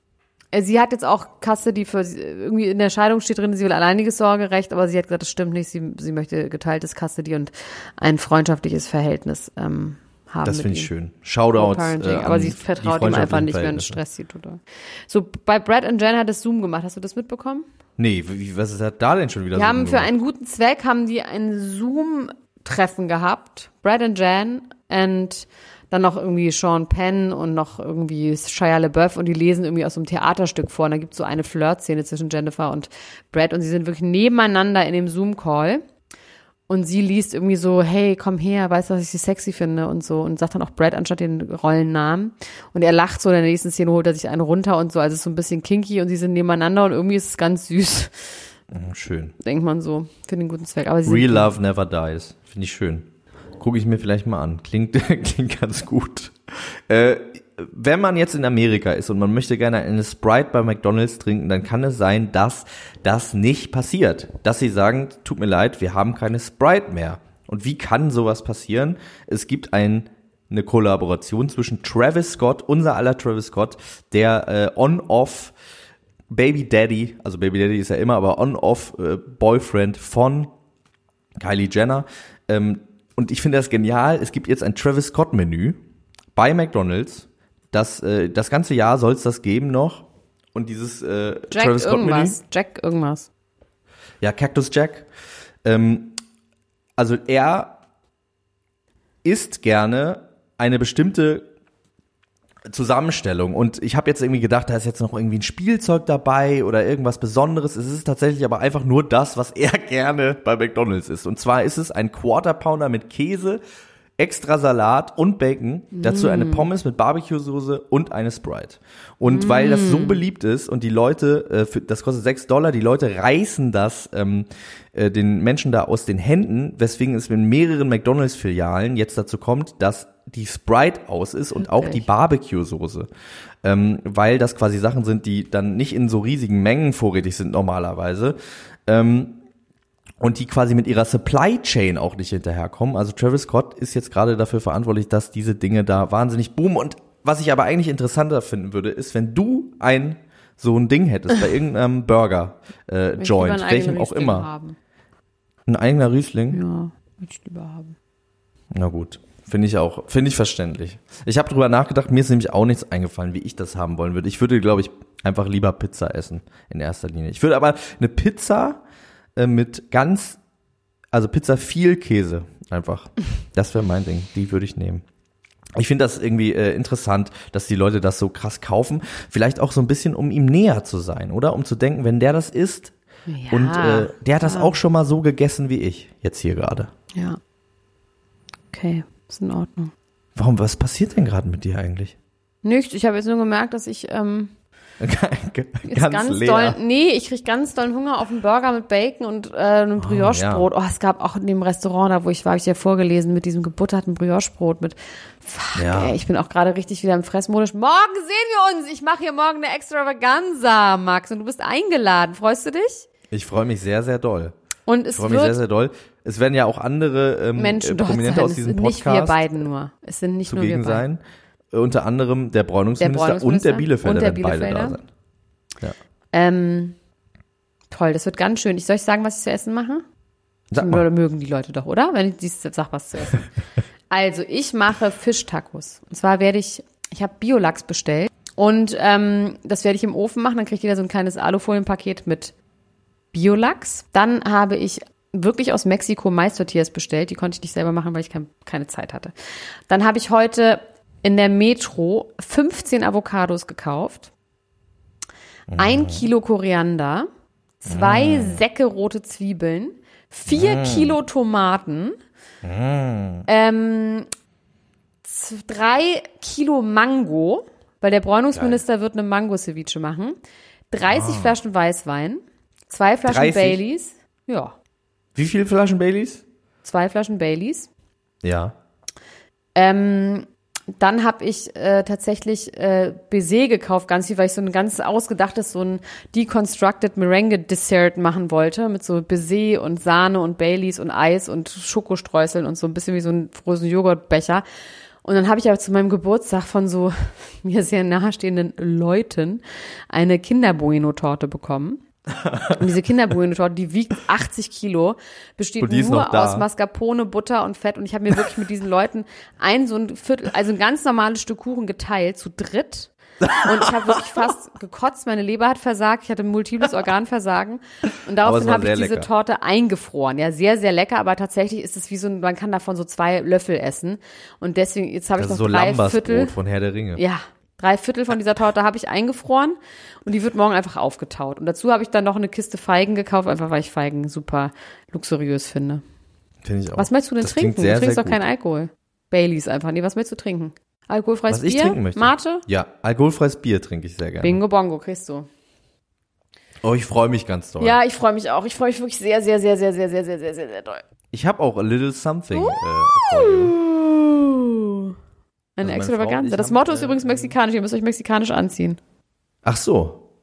sie hat jetzt auch Kasse, die für irgendwie in der Scheidung steht drin, sie will alleiniges Sorgerecht, aber sie hat gesagt, das stimmt nicht, sie, sie möchte geteiltes Custody und ein freundschaftliches Verhältnis ähm, haben. Das finde ich schön. Shoutouts. Äh, aber sie vertraut ihm einfach nicht mehr und Verhältnisse. stresst sie total. So, bei Brad und Jen hat es Zoom gemacht. Hast du das mitbekommen? Nee, wie, was ist da denn schon wieder Die so haben für einen guten Zweck haben die ein Zoom-Treffen gehabt. Brad und Jan und dann noch irgendwie Sean Penn und noch irgendwie Shia LaBeouf und die lesen irgendwie aus so einem Theaterstück vor. Und da gibt es so eine Flirt-Szene zwischen Jennifer und Brad und sie sind wirklich nebeneinander in dem Zoom-Call. Und sie liest irgendwie so, hey, komm her, weißt du, was ich sie sexy finde und so. Und sagt dann auch Brad anstatt den Rollennamen. Und er lacht so in der nächsten Szene, holt er sich einen runter und so. Also es ist so ein bisschen kinky und sie sind nebeneinander und irgendwie ist es ganz süß, Hm, Schön. denkt man so, für den guten Zweck. Aber Real Love Never Dies. Finde ich schön. Gucke ich mir vielleicht mal an. Klingt, klingt ganz gut. Äh, wenn man jetzt in Amerika ist und man möchte gerne eine Sprite bei McDonald's trinken, dann kann es sein, dass das nicht passiert. Dass sie sagen, tut mir leid, wir haben keine Sprite mehr. Und wie kann sowas passieren? Es gibt ein, eine Kollaboration zwischen Travis Scott, unser aller Travis Scott, der äh, on-off Baby Daddy, also Baby Daddy ist ja immer, aber on-off äh, Boyfriend von Kylie Jenner. Ähm, und ich finde das genial. Es gibt jetzt ein Travis Scott Menü bei McDonald's. Das, äh, das ganze Jahr soll es das geben noch. Und dieses äh, Jack Travis Scott Menü. irgendwas. Jack irgendwas. Ja, Cactus Jack. Ähm, also er isst gerne eine bestimmte Zusammenstellung und ich habe jetzt irgendwie gedacht, da ist jetzt noch irgendwie ein Spielzeug dabei oder irgendwas Besonderes. Es ist tatsächlich aber einfach nur das, was er gerne bei McDonald's isst. Und zwar ist es ein Quarter Pounder mit Käse, extra Salat und Bacon, dazu eine Pommes mit Barbecue-Soße und eine Sprite. Und weil das so beliebt ist und die Leute, äh, für, das kostet 6 Dollar, die Leute reißen das ähm, äh, den Menschen da aus den Händen, weswegen es in mehreren McDonalds-Filialen jetzt dazu kommt, dass die Sprite aus ist und auch die? Barbecue-Soße. Ähm, weil das quasi Sachen sind, die dann nicht in so riesigen Mengen vorrätig sind normalerweise. Ähm, und die quasi mit ihrer Supply Chain auch nicht hinterherkommen. Also Travis Scott ist jetzt gerade dafür verantwortlich, dass diese Dinge da wahnsinnig boomen. Und was ich aber eigentlich interessanter finden würde, ist, wenn du ein so ein Ding hättest bei irgendeinem Burger äh, Joint, welchem auch Riesling immer. Haben. Ein eigener Riesling? Ja, würde ich lieber haben. Na gut. Finde ich auch, finde ich verständlich. Ich habe drüber nachgedacht, mir ist nämlich auch nichts eingefallen, wie ich das haben wollen würde. Ich würde, glaube ich, einfach lieber Pizza essen in erster Linie. Ich würde aber eine Pizza äh, mit ganz, also Pizza viel Käse einfach. Das wäre mein Ding. Die würde ich nehmen. Ich finde das irgendwie äh, interessant, dass die Leute das so krass kaufen. Vielleicht auch so ein bisschen, um ihm näher zu sein, oder? Um zu denken, wenn der das isst Ja, und äh, der hat das ja. auch schon mal so gegessen wie ich jetzt hier gerade. Ja. Okay, ist in Ordnung. Warum, was passiert denn gerade mit dir eigentlich? Nichts, ich habe jetzt nur gemerkt, dass ich ähm, ganz, ganz, leer. doll, nee, ich krieg ganz dollen Hunger auf einen Burger mit Bacon und äh, einem Brioche-Brot. Oh, es gab auch in dem Restaurant, da wo ich war, habe ich ja vorgelesen, mit diesem gebutterten Brioche-Brot mit, fuck, Ja. ey, ich bin auch gerade richtig wieder im Fressmodus. Morgen sehen wir uns, ich mache hier morgen eine Extravaganza, Max, und du bist eingeladen. Freust du dich? Ich freue mich sehr, sehr doll. Und Ich es freue mich sehr, sehr doll. Es werden ja auch andere ähm, Menschen äh, Prominente sein. aus Es diesem sind nicht Podcast wir beiden nur. Es sind nicht nur wir zugegen beiden. sein. Unter anderem der Bräunungsminister, und Bräunungsminister der Bielefelder und der werden beide da Bielefelder. sein. Ähm, toll, das wird ganz schön. Ich soll ich sagen, was ich zu essen mache? Sag Oder mal. mögen die Leute doch, oder? Wenn ich dies sag was zu essen. also, ich mache Fischtacos. Und zwar werde ich, ich habe Biolachs bestellt und ähm, das werde ich im Ofen machen. Dann kriegt jeder so ein kleines Alufolienpaket mit Biolachs. Dann habe ich wirklich aus Mexiko Mais-Tortillas bestellt. Die konnte ich nicht selber machen, weil ich kein, keine Zeit hatte. Dann habe ich heute in der Metro 15 Avocados gekauft, ein Kilo Koriander, zwei Säcke rote Zwiebeln, vier Kilo Tomaten, ähm, z- drei Kilo Mango, weil der Bräunungsminister wird eine Mango-Ceviche machen, 30 Flaschen Weißwein, zwei Flaschen 30? Baileys, ja, Wie viele Flaschen Baileys? zwei Flaschen Baileys, Ja. Ähm, dann habe ich äh, tatsächlich äh, Baiser gekauft, ganz viel, weil ich so ein ganz ausgedachtes, so ein deconstructed Merengue Dessert machen wollte, mit so Baiser und Sahne und Baileys und Eis und Schokostreuseln und so ein bisschen wie so ein frozen Joghurtbecher. Und dann habe ich aber zu meinem Geburtstag von so mir sehr nahestehenden Leuten eine Kinderbueno-Torte bekommen. Und diese Kinderbueno-Torte, die wiegt 80 Kilo, besteht ist nur aus Mascarpone, Butter und Fett. Und ich habe mir wirklich mit diesen Leuten ein so ein Viertel, also ein ganz normales Stück Kuchen geteilt, zu dritt. Und ich habe wirklich fast gekotzt. Meine Leber hat versagt. Ich hatte multiples Organversagen. Und daraufhin habe ich diese lecker. Torte eingefroren. Ja, sehr, sehr lecker. Aber tatsächlich ist es wie so ein, man kann davon so zwei Löffel essen. Und deswegen, jetzt habe ich Das noch ist so drei Viertel. Lambersbrot von Herr der Ringe. Ja, drei Viertel von dieser Torte habe ich eingefroren und die wird morgen einfach aufgetaut. Und dazu habe ich dann noch eine Kiste Feigen gekauft, einfach weil ich Feigen super luxuriös finde. Finde ich auch. Was möchtest du denn Das trinken? Sehr, du trinkst doch keinen. Alkohol. Baileys einfach. Nee, was möchtest du trinken? Alkoholfreies Was ich Bier? trinken möchte. Mate? Ja, alkoholfreies Bier trinke ich sehr gerne. Bingo Bongo kriegst du. Oh, ich freue mich ganz doll. Ja, ich freue mich auch. Ich freue mich wirklich sehr, sehr, sehr, sehr, sehr, sehr, sehr, sehr, sehr, sehr doll. Ich habe auch a little something. Äh, for you. Eine Also Frau und Extravaganza. Das Motto ist äh, übrigens mexikanisch. Ihr müsst euch mexikanisch anziehen. Ach so.